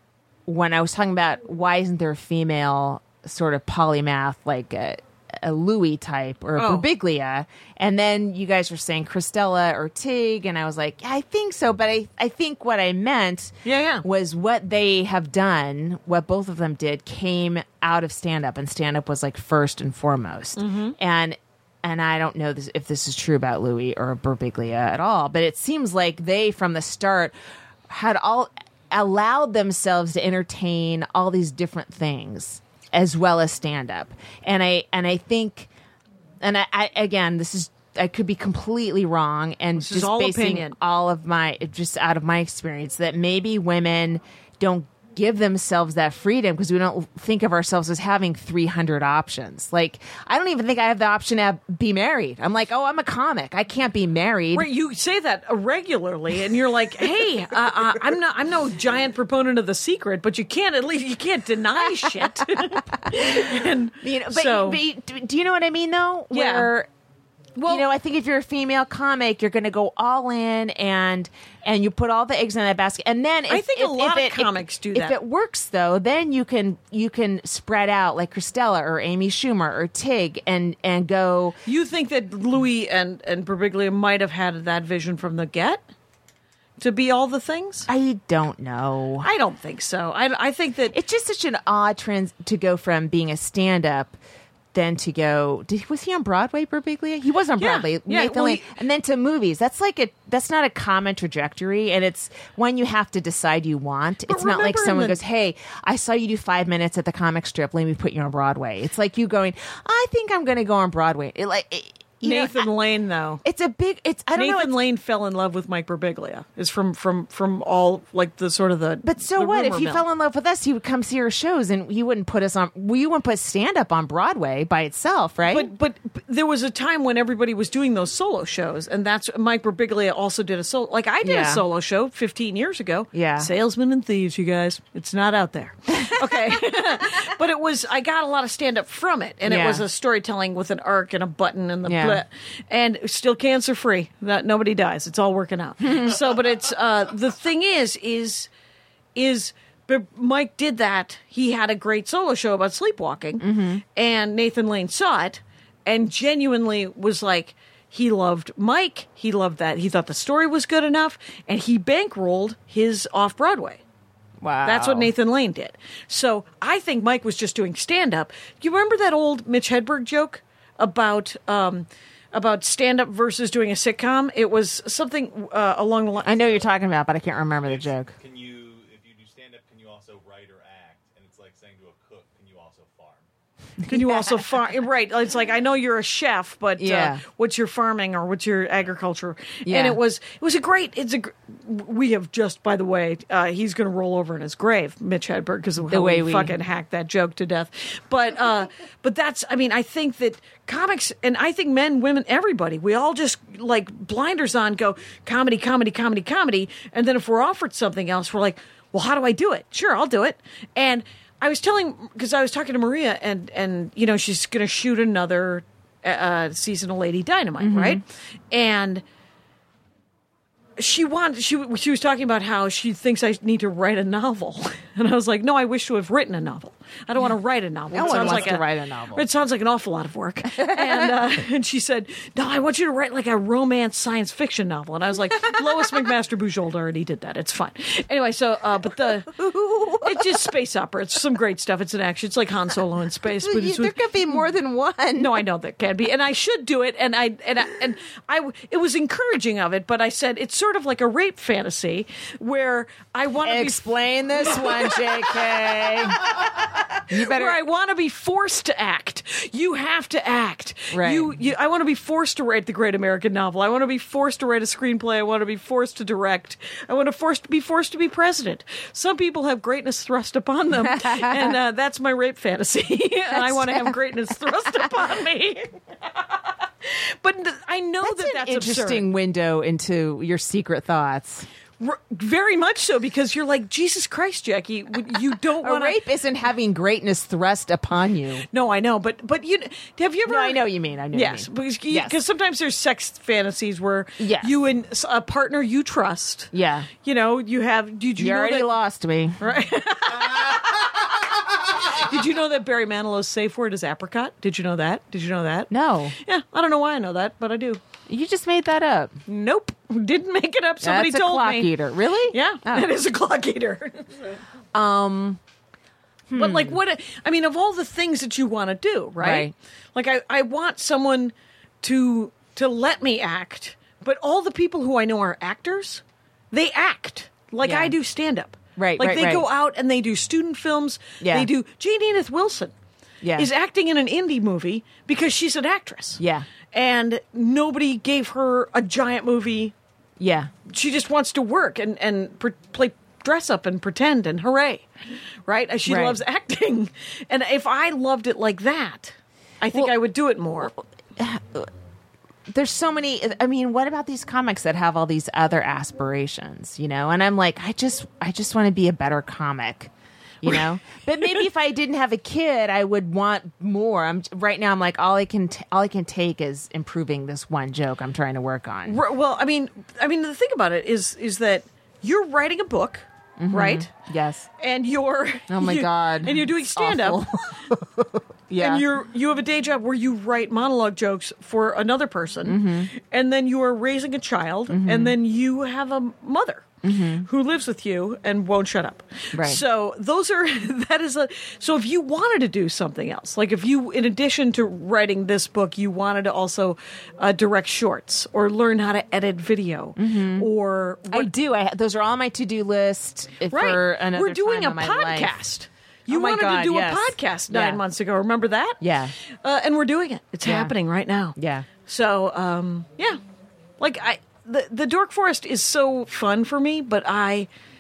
when I was talking about why isn't there a female sort of polymath like a, a Louis type or a Oh. Berbiglia, and then you guys were saying Christella or Tig, and I was like, yeah, I think so, but I I think what I meant Yeah, yeah. was what they have done, what both of them did, came out of stand up, and stand up was like first and foremost. Mm-hmm. And and I don't know this, if this is true about Louis or Berbiglia at all, but it seems like they from the start had all allowed themselves to entertain all these different things as well as stand up. And I and I think and I, I again this is I could be completely wrong and is just all basing opinion. all of my just out of my experience that maybe women don't give themselves that freedom because we don't think of ourselves as having 300 options. Like I don't even think I have the option to have- be married. I'm like, "Oh, I'm a comic. I can't be married." Where you say that regularly, and you're like, "Hey, uh, uh, I'm not, I'm no giant proponent of the secret, but you can't at least you can't deny shit." and You know, but, so, but you- do- do you know what I mean though? Yeah. Where well, you know, I think if you're a female comic, you're going to go all in and and you put all the eggs in that basket. And then if, I think a if- if lot of it- if- comics do If that. it works though, then you can you can spread out like Christella or Amy Schumer or Tig and and go. You think that Louis and and Berbiglia might have had that vision from the get to be all the things? I don't know. I don't think so. I, I think that It's just such an odd trans to go from being a stand up. Then to go, did, was he on Broadway, Berbiglia? He was on Yeah, Broadway, yeah, Nathan well, Lane. he- and then to movies. That's like a that's not a common trajectory, and it's one you have to decide you want. it's not like remember in someone the- goes, "Hey, I saw you do five minutes at the comic strip. Let me put you on Broadway." It's like you going, "I think I'm going to go on Broadway." It, like it- you know, Nathan I- Lane, though. it's a big. It's I don't know. Nathan it's- Lane fell in love with Mike Birbiglia. Is from from from all like the sort of the. But so the what? If rumor he mill. fell in love with us, he would come see our shows, and he wouldn't put us on. Well, you wouldn't put stand up on Broadway by itself, right? But, but but there was a time when everybody was doing those solo shows, and that's Mike Birbiglia also did a solo. Like I did Yeah. a solo show 15 years ago. Yeah. salesmen and thieves, you guys. It's not out there. Okay, but it was. I got a lot of stand up from it, and Yeah. it was a storytelling with an arc and a button and the Yeah. bleh. and still cancer free. That nobody dies. It's all working out. so, but it's uh, the thing is is is but Mike did that. He had a great solo show about sleepwalking, and Nathan Lane saw it and genuinely was like, he loved Mike. He loved that. He thought the story was good enough, and he bankrolled his off Broadway. wow, That's what Nathan Lane did. So I think Mike was just doing stand up. You remember that old Mitch Hedberg joke about um, about stand up versus doing a sitcom? It was something uh, along the line. I know what you're talking about, but I can't remember the joke. Can you, if you do stand up, can you also write or act? And it's like saying to a cook, can you also farm? Can you also farm? Right. It's like I know you're a chef, but Yeah. uh, what's your farming or what's your agriculture? Yeah. And it was it was a great. It's a. gr- We have just by the way, uh, he's going to roll over in his grave, Mitch Hedberg, because of how way we, we- fucking hacked that joke to death. But uh, but that's. I mean, I think that comics and I think men, women, everybody, we all just like blinders on, go comedy, comedy, comedy, comedy, and then if we're offered something else, we're like, well, how do I do it? Sure, I'll do it, and. I was telling because I was talking to Maria and and you know she's going to shoot another uh, season of Lady Dynamite, right? And she wanted she w- she was talking about how she thinks I need to write a novel, and I was like, no, I wish to have written a novel. I don't want to write a novel. No It one sounds wants to write a novel. It sounds like an awful lot of work. And uh, and she said, no, I want you to write like a romance science fiction novel. And I was like, Lois McMaster Bujold already did that. It's fine. Anyway, so uh, but the it's just space opera. It's some great stuff. It's an action. It's like Han Solo in space, but You- it's there with could be more than one. no, I know that can be, and I should do it, and I and I, and I it was encouraging of it, but I said it's sort of like a rape fantasy where I want to be Explain this one, JK. you better. where I want to be forced to act. You have to act. Right. You, you I want to be forced to write the great American novel. I want to be forced to write a screenplay. I want to be forced to direct. I want to forced be forced to be president. Some people have greatness thrust upon them, and uh, that's my rape fantasy. and I want to have greatness thrust upon me. But th- I know that's that an that's absurd. interesting window into your secret thoughts. R- very much so because you're like Jesus Christ, Jackie. w- You don't A want rape isn't having greatness thrust upon you. No, I know, but but you have you ever? No, I know what you mean. I know. what you Yes, mean. because Yes. because sometimes there's sex fantasies where Yes. you and s- a partner you trust. Yeah. you know you have. Did you you know already that, lost me. Did you know that Barry Manilow's safe word is apricot? Did you know that? Did you know that? No, Yeah, I don't know why I know that, but I do. you just made that up. Nope, didn't make it up. Somebody That's a told clock me. eater. Really? Yeah, Oh. it is a clock eater. um, but like what? I mean, of all the things that you want to do, Hmm. right? Right. Like I, I want someone to to let me act, but all the people who I know are actors. They act like Yeah. I do stand up. Right, Like right, they right. go out and they do student films. Yeah. They do Jane Edith Wilson. Yeah. Is acting in an indie movie because she's an actress. Yeah. And nobody gave her a giant movie Yeah. she just wants to work and and pre- play dress up and pretend and hooray, right? Uh, She Right. loves acting, and if I loved it like that, I think Well- I would do it more. there's so many i mean what about these comics that have all these other aspirations you know and i'm like i just i just want to be a better comic you know but maybe if i didn't have a kid i would want more i'm right now i'm like all i can t- all i can take is improving this one joke i'm trying to work on R- Well, I mean, I mean, the thing about it is is that you're writing a book, right? yes And you're Oh my you- God. And you're doing It's stand up, awful. yeah and you're you have a day job where you write monologue jokes for another person, Mm-hmm. and then you are raising a child, and then you have a mother who lives with you and won't shut up. Mm-hmm. Right. So those are that is a so if you wanted to do something else, like if you in addition to writing this book, you wanted to also uh, direct shorts or learn how to edit video Mm-hmm. or i what- do i those are all my to-do list if right, for another we're doing time a in my life. podcast. You Oh my wanted God, to do yes. a podcast nine Yeah. months ago. Remember that? Yeah. Uh, and we're doing it. It's Yeah. happening right now. yeah So, um, yeah, like I, the the Dork Forest is so fun for me, but I